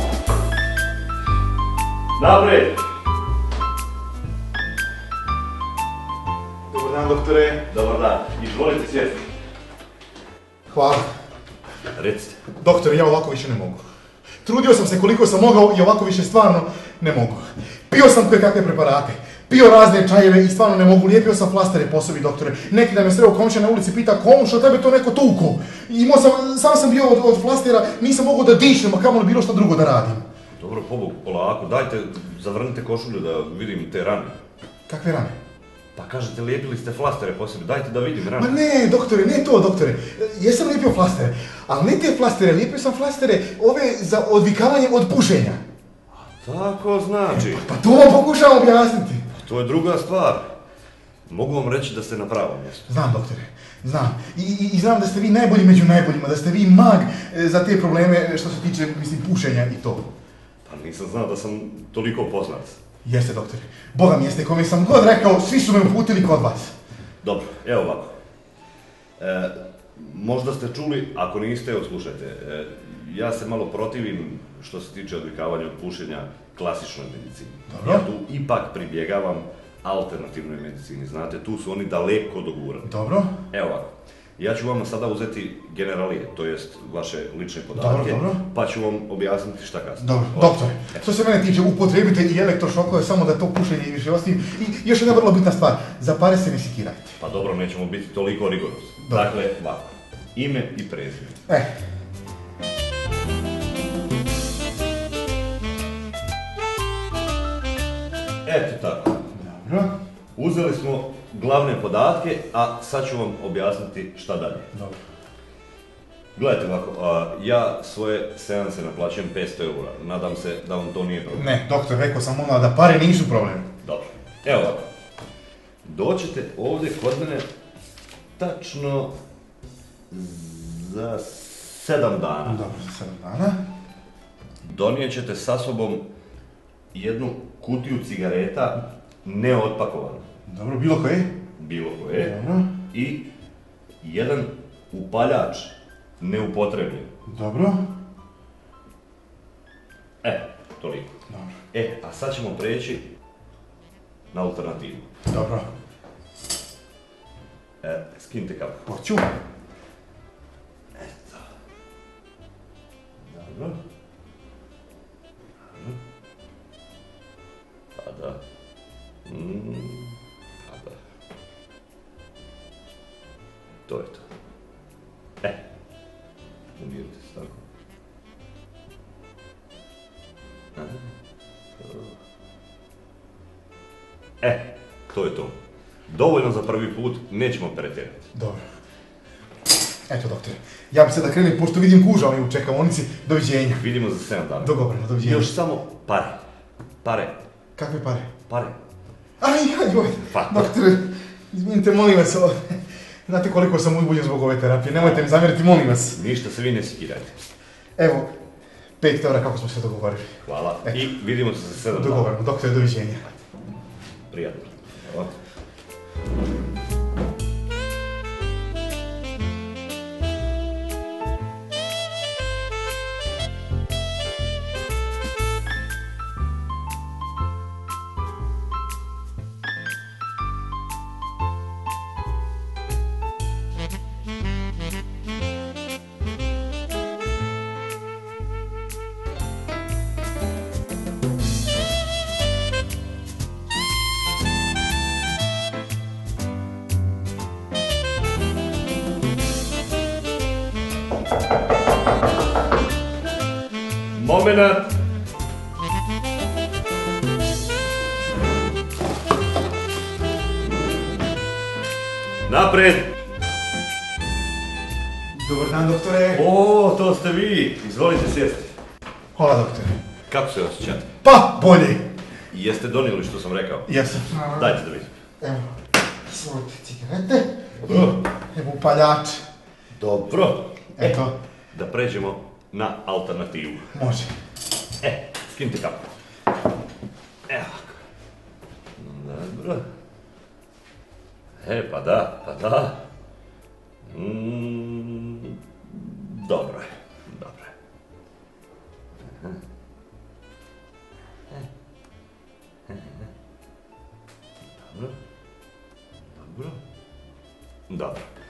dan, doktore. Dobar dan, izvolite sjesti. Hvala. Recite. Doktore, ja ovako više ne mogu. Trudio sam se koliko sam mogao i ovako više stvarno ne mogu. Pio sam koje kakve preparate. Pio razne čajeve i stvarno ne mogu. Lijepio sam flastere po sobi, doktore. Neki da me sreo komšija na ulici pita kom što tebe to neko tuku. Imao sam, sam sam bio od, od flastera, nisam mogao da dišem, a kamoli bilo što drugo da radim. Dobro, pobog, polako, dajte, zavrnite košulju da vidim te rane. Kakve rane? Pa kažete, lijepili ste flastere po sebi, dajte da vidim Ma rane. ne, doktore, ne to, doktore. E, Jesam lijepio flastere, ali ne te flastere, lijepio sam flastere ove za odvikavanje od pušenja. Tako znači, Pa to vam pokušavam objasniti. to je druga stvar. Mogu vam reći da ste na pravom mjestu. Znam, doktore, znam. I, i, i znam da ste vi najbolji među najboljima, da ste vi mag e, za te probleme što se tiče, mislim, pušenja i to. Pa nisam znao da sam toliko poznat. Jeste, doktore. Boga mi jeste, kome sam god rekao, svi su me uputili kod vas. Dobro, evo ovako. E, možda ste čuli, ako niste, odslušajte. E, ja se malo protivim što se tiče odvikavanja od pušenja klasičnoj medicini. Dobro. Ja tu ipak pribjegavam alternativnoj medicini, znate, tu su oni daleko dogurani. Dobro? Evo ovako, ja ću vam sada uzeti generalije, to jest vaše lične podatke, Dobro, dobro. pa ću vam objasniti šta kasnije. Dobro, Ovako. doktore, što se mene tiče, upotrebite i elektrošokove samo da to pušenje i više ostavim. I još jedna vrlo bitna stvar, za pare se ne sikirajte. Pa dobro, nećemo biti toliko rigorozni. Dakle, ovako, ime i prezime. E, Eto tako. dobro, Uzeli smo glavne podatke, a sad ću vam objasniti šta dalje. dobro. Gledajte ovako, ja svoje seanse naplaćujem 500 eura. Nadam se da vam to nije problem. Ne, doktor, rekao sam ono da pare nisu problem. Dobro. Evo ovako. Doćete ovdje kod mene tačno za 7 dana. Dobro, za 7 dana. Donijet ćete sa sobom jednu kutiju cigareta neotpakovanu. Dobro, bilo koje? bilo koje, Dobro. i jedan upaljač neupotrebljen. Dobro. E, toliko. Dobro. E, a sad ćemo preći na alternativu. Dobro. E, skinite kapu. Hoću. E, to je to. Dovoljno za prvi put, nećemo pretjerati. Dobro. Eto, doktore, ja bi se da krenem, pošto vidim guža oni u čekavonici, doviđenja. Vidimo za 7 dana. Dogovoreno, doviđenja. Još samo pare. Pare. Kakve pare? Pare. Aj, aj, joj, Pa. doktore, izvinite, molim vas, ovo. Znate koliko sam uzbuljen zbog ove terapije, nemojte mi zamjeriti, molim vas. Ništa se vi ne sikirajte. Evo, 5 eura kako smo se dogovorili. Hvala. Eto. I vidimo se za 7 dana. Dogovoreno, doktore, doviđenja. Prijatno. Hvala. Momenat. Napred. Dobar dan, doktore. O, to ste vi. Izvolite sjesti. Hvala, doktore. Kako se osjećate? Pa, bolje. Jeste donijeli što sam rekao? Jesam. Dajte da vidim. Evo, izvolite cigarete. Dobro. Evo upaljač. Dobro. Eto, Da pređemo na alternativu. može. E, skinite kapu. Evo. Dobro. E, pa da, pa da. Mm, dobro je,